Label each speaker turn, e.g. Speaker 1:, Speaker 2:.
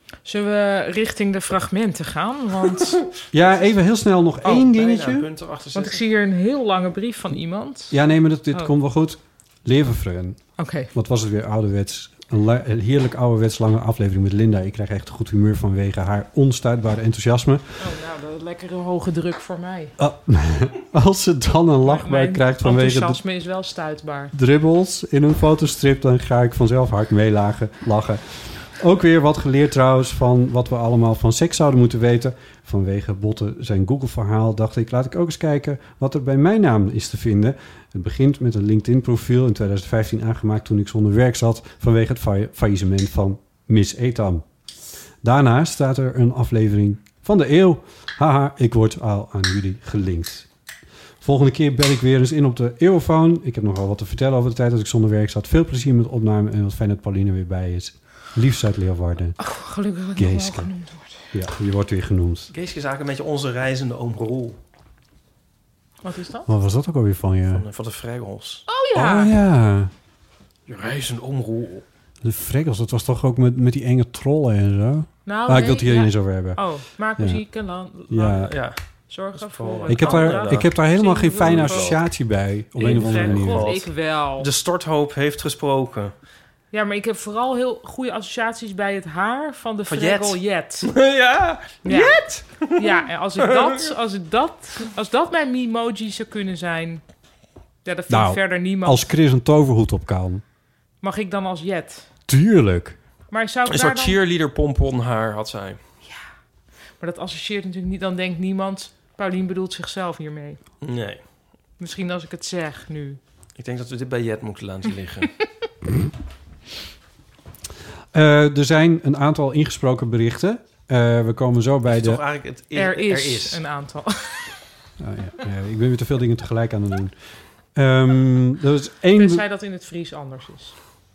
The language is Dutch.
Speaker 1: Zullen we richting de fragmenten gaan? Want,
Speaker 2: Ja, even heel snel
Speaker 1: Oh,
Speaker 2: nog
Speaker 3: Oh,
Speaker 2: één dingetje.
Speaker 1: want ik zie hier een heel lange brief van iemand.
Speaker 2: Ja, nee, maar dit, dit
Speaker 1: Oh.
Speaker 2: komt wel goed. Leverfreun.
Speaker 1: Oké.
Speaker 2: Wat was het weer ouderwets. Een, la- een heerlijk ouderwets lange aflevering met Linda. Ik krijg echt goed humeur vanwege haar onstuitbare enthousiasme.
Speaker 1: Oh, nou, dat is lekkere hoge druk voor mij.
Speaker 2: Ah, als ze dan een lach bij
Speaker 1: Mijn
Speaker 2: krijgt vanwege de
Speaker 1: enthousiasme is wel stuitbaar.
Speaker 2: dribbles in een fotostrip, dan ga ik vanzelf hard meelachen. Lachen. Ook weer wat geleerd trouwens van wat we allemaal van seks zouden moeten weten. Vanwege Botten zijn Google-verhaal dacht ik, laat ik ook eens kijken wat er bij mijn naam is te vinden. Het begint met een LinkedIn-profiel in 2015 aangemaakt toen ik zonder werk zat vanwege het fa- faillissement van Miss Etam. Daarna staat er een aflevering van de eeuw. Haha, ik word al aan jullie gelinkt. Volgende keer bel ik weer eens in op de Europhone. Ik heb nogal wat te vertellen over de tijd dat ik zonder werk zat. Veel plezier met opname en wat fijn dat Pauline weer bij is. Liefst uit Leeuwarden.
Speaker 3: Oh.
Speaker 1: Gelukkig dat ik nog wel
Speaker 2: Geeske.
Speaker 1: genoemd word.
Speaker 2: Ja, je wordt weer genoemd.
Speaker 3: Geeske is eigenlijk een beetje onze reizende oom Roel
Speaker 1: Wat is dat?
Speaker 2: Wat was dat ook alweer van je?
Speaker 3: van, van de Vrijgels.
Speaker 1: Oh ja.
Speaker 2: Oh ja,
Speaker 3: Je reizende oom Roel.
Speaker 2: de frekkels. Dat was toch ook met, met die enge trollen en zo? ah,
Speaker 1: Nou,
Speaker 2: ik
Speaker 1: nee,
Speaker 2: wil het hier
Speaker 1: ja.
Speaker 2: niet eens over hebben.
Speaker 1: Oh, maak
Speaker 2: Ja.
Speaker 1: muziek en dan...
Speaker 2: Ja.
Speaker 3: Ja.
Speaker 1: Zorg
Speaker 3: vooral
Speaker 1: ervoor.
Speaker 3: een
Speaker 2: Ik, heb
Speaker 3: andere
Speaker 2: daar,
Speaker 3: dag.
Speaker 2: ik heb daar helemaal geen
Speaker 3: Zing
Speaker 2: fijne
Speaker 3: wil.
Speaker 2: associatie bij. Op een of andere
Speaker 1: Ik-
Speaker 2: manier.
Speaker 1: God, ik wel.
Speaker 3: De storthoop heeft gesproken.
Speaker 1: Ja, maar ik heb vooral heel goede associaties bij het haar van de
Speaker 3: Van
Speaker 1: Fregel Jet.
Speaker 3: ja, Jet!
Speaker 1: Ja, en als, ik dat, als, ik dat, als dat mijn Mimoji zou kunnen zijn... Ja, dat vindt
Speaker 2: Nou,
Speaker 1: verder niemand.
Speaker 2: als Chris een toverhoed op kan.
Speaker 1: Mag ik dan als Jet?
Speaker 2: Tuurlijk.
Speaker 1: Maar ik zou
Speaker 3: Een
Speaker 1: ik daar
Speaker 3: soort
Speaker 1: dan...
Speaker 3: cheerleader pompon haar had zij.
Speaker 1: Maar dat associeert natuurlijk niet. Dan denkt niemand... Paulien bedoelt zichzelf hiermee.
Speaker 3: Nee,
Speaker 1: Misschien als ik het zeg nu.
Speaker 3: ik denk dat we dit bij Jet moeten laten liggen.
Speaker 2: Eh, er zijn een aantal ingesproken berichten. Eh, we komen zo bij
Speaker 3: Is
Speaker 2: de...
Speaker 3: toch eigenlijk het,
Speaker 1: Er is, een aantal.
Speaker 2: Oh, ja. Ja, ik ben weer te veel dingen tegelijk aan het doen. Ehm er is één...
Speaker 1: Tenzij dat in het Fries anders is.